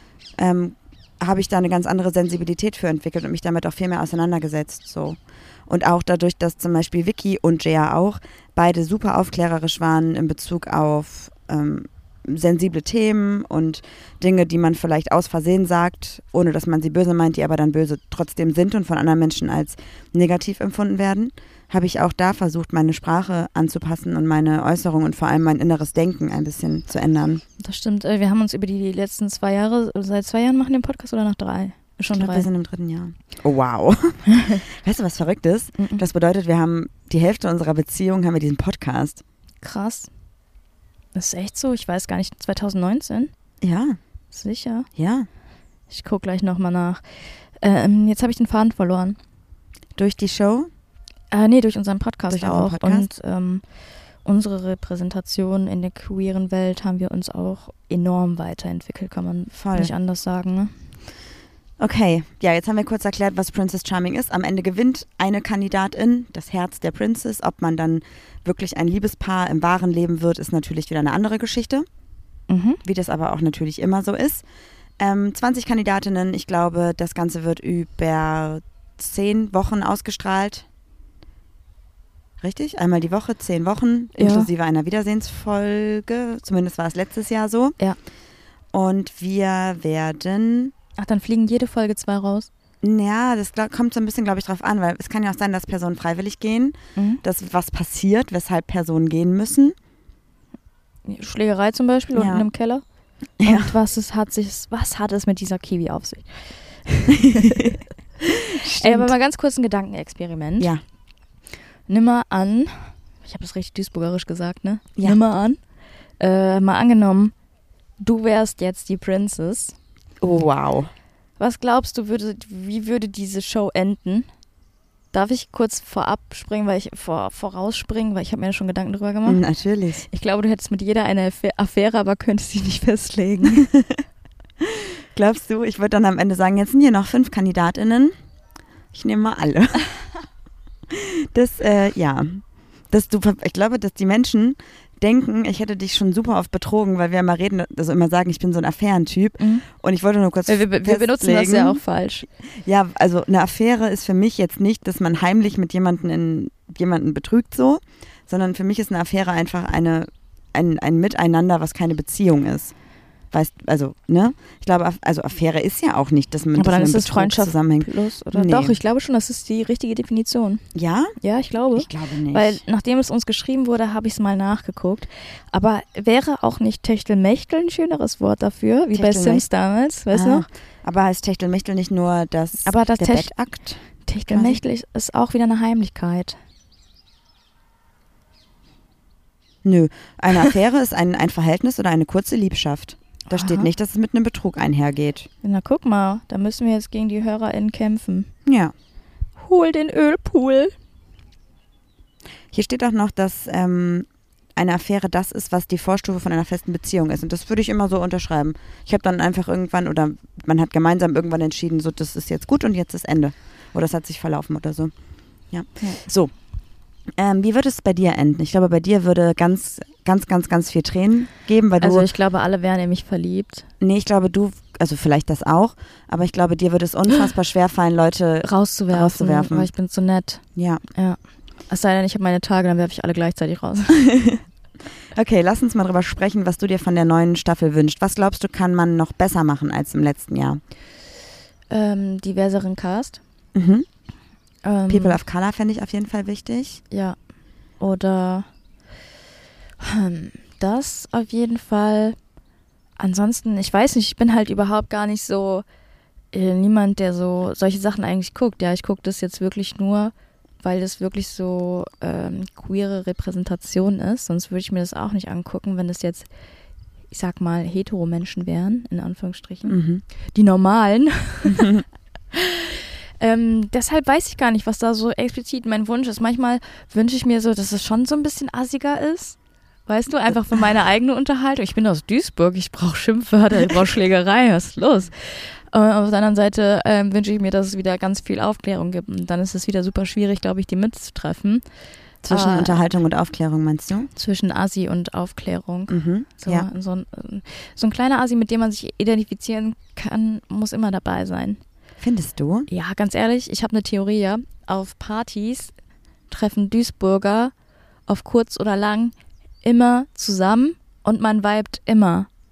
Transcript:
ähm, habe ich da eine ganz andere Sensibilität für entwickelt und mich damit auch viel mehr auseinandergesetzt. So. Und auch dadurch, dass zum Beispiel Vicky und Jea auch beide super aufklärerisch waren in Bezug auf ähm, sensible Themen und Dinge, die man vielleicht aus Versehen sagt, ohne dass man sie böse meint, die aber dann böse trotzdem sind und von anderen Menschen als negativ empfunden werden, habe ich auch da versucht, meine Sprache anzupassen und meine Äußerung und vor allem mein inneres Denken ein bisschen zu ändern. Das stimmt. Äh, Wir haben uns über die letzten zwei Jahre, seit zwei Jahren machen den Podcast oder nach drei? Schon Ich glaube, drei. wir sind im dritten Jahr. Oh, wow. weißt du, was verrückt ist? Mhm. Das bedeutet, wir haben die Hälfte unserer Beziehung haben wir diesen Podcast. Krass. Das ist echt so. Ich weiß gar nicht. 2019? Ja, Sicher. ja. Ich gucke gleich nochmal nach. Ähm, jetzt habe ich den Faden verloren. Durch die Show. Äh, nee, durch unseren Podcast Durch auch. euren Und Podcast? ähm, unsere Repräsentation in der queeren Welt haben wir uns auch enorm weiterentwickelt, kann man Voll. nicht anders sagen. Ne? Okay, ja, jetzt haben wir kurz erklärt, was Princess Charming ist. Am Ende gewinnt eine Kandidatin das Herz der Princess. Ob man dann wirklich ein Liebespaar im wahren Leben wird, ist natürlich wieder eine andere Geschichte, Mhm. wie das aber auch natürlich immer so ist. Ähm, 20 Kandidatinnen, ich glaube, das Ganze wird über 10 Wochen ausgestrahlt. Richtig? Einmal die Woche, 10 Wochen, Ja. inklusive einer Wiedersehensfolge. Zumindest war es letztes Jahr so. Ja. Und wir werden Ach, dann fliegen jede Folge zwei raus. ja, das glaub, kommt so ein bisschen, glaube ich, drauf an, weil es kann ja auch sein, dass Personen freiwillig gehen, Mhm. dass was passiert, weshalb Personen gehen müssen. Schlägerei zum Beispiel Ja. unten im Keller. Ja. Und was, es hat sich, was hat es mit dieser Kiwi auf sich? Ey, aber mal ganz kurz ein Gedankenexperiment. Ja, Nimm mal an, ich habe das richtig duisburgerisch gesagt, ne? Ja. Nimm mal an, äh, mal angenommen, du wärst jetzt die Princess. oh, wow. Was glaubst du, würde, wie würde diese Show enden? Darf ich kurz vorab springen, weil ich vor, vorausspringen, weil ich habe mir ja schon Gedanken drüber gemacht. Mhm. Natürlich. Ich glaube, du hättest mit jeder eine Affa- Affäre, aber könntest dich nicht festlegen. Glaubst du, ich würde dann am Ende sagen, jetzt sind hier noch fünf Kandidatinnen. Ich nehme mal alle. das, äh, ja. Das, du, ich glaube, dass die Menschen denken, ich hätte dich schon super oft betrogen, weil wir immer reden, also immer sagen, ich bin so ein Affärentyp. Mhm. Und ich wollte nur kurz wir, wir, wir benutzen das festlegen. ja auch falsch. Ja, also eine Affäre ist für mich jetzt nicht, dass man heimlich mit jemandem in jemanden betrügt so, sondern für mich ist eine Affäre einfach eine ein, ein Miteinander, was keine Beziehung ist. Weißt also, ne? Ich glaube, Aff- also Affäre ist ja auch nicht, dass man Aber dass dann man ist mit es Betrug Freundschaft. zusammenhängt. Plus oder? Nee. Doch, ich glaube schon, das ist die richtige Definition. Ja? Ja, ich glaube. Ich glaube nicht. Weil nachdem es uns geschrieben wurde, habe ich es mal nachgeguckt. Aber wäre auch nicht Techtelmechtel ein schöneres Wort dafür, wie bei Techtelmechtel. Sims damals, weißt Ah, du? Aber heißt Techtelmechtel nicht nur das Aber das der Tech- Bettakt? Techtelmechtel ist- ist auch wieder eine Heimlichkeit. Nö, eine Affäre ist ein, ein Verhältnis oder eine kurze Liebschaft. Da steht Aha. nicht, dass es mit einem Betrug einhergeht. Na guck mal, da müssen wir jetzt gegen die HörerInnen kämpfen. Ja. Hol den Ölpool. Hier steht auch noch, dass ähm, eine Affäre das ist, was die Vorstufe von einer festen Beziehung ist. Und das würde ich immer so unterschreiben. Ich habe dann einfach irgendwann oder man hat gemeinsam irgendwann entschieden, so das ist jetzt gut und jetzt ist Ende. Oder es hat sich verlaufen oder so. Ja. Ja. So. Ähm, wie wird es bei dir enden? Ich glaube, bei dir würde ganz, ganz, ganz, ganz viel Tränen geben, weil du. Also ich glaube, alle wären nämlich verliebt. nee, ich glaube, du, also vielleicht das auch, aber ich glaube, dir würde es unfassbar schwer fallen, Leute. Rauszuwerfen. Rauszuwerfen. Weil ich bin so nett. Ja. Ja. Es sei denn, ich habe meine Tage, dann werfe ich alle gleichzeitig raus. Okay, lass uns mal drüber sprechen, was du dir von der neuen Staffel wünschst. Was glaubst du, kann man noch besser machen als im letzten Jahr? ähm, diverseren Cast. Mhm. Ähm, People of Color fände ich auf jeden Fall wichtig. Ja. Oder hm, das auf jeden Fall. Ansonsten, ich weiß nicht, ich bin halt überhaupt gar nicht so äh, niemand, der so solche Sachen eigentlich guckt. Ja, ich gucke das jetzt wirklich nur, weil das wirklich so ähm, queere Repräsentation ist. Sonst würde ich mir das auch nicht angucken, wenn das jetzt, ich sag mal, hetero Menschen wären, in Anführungsstrichen Mhm. die normalen. ähm, deshalb weiß ich gar nicht, was da so explizit mein Wunsch ist. Manchmal wünsche ich mir so, dass es schon so ein bisschen assiger ist. Weißt du, einfach für meine eigene Unterhaltung. Ich bin aus Duisburg, ich brauche Schimpfwörter, ich brauche Schlägerei, was ist los? Äh, auf der anderen Seite ähm, wünsche ich mir, dass es wieder ganz viel Aufklärung gibt. Und dann ist es wieder super schwierig, glaube ich, die mitzutreffen. Zwischen Ah. Unterhaltung und Aufklärung, meinst du? Zwischen Assi und Aufklärung. Mhm. So, Ja. so, ein, so ein kleiner Asi, mit dem man sich identifizieren kann, muss immer dabei sein. Findest du? Ja, ganz ehrlich, ich habe eine Theorie. ja. Auf Partys treffen Duisburger auf kurz oder lang immer zusammen und man vibet immer.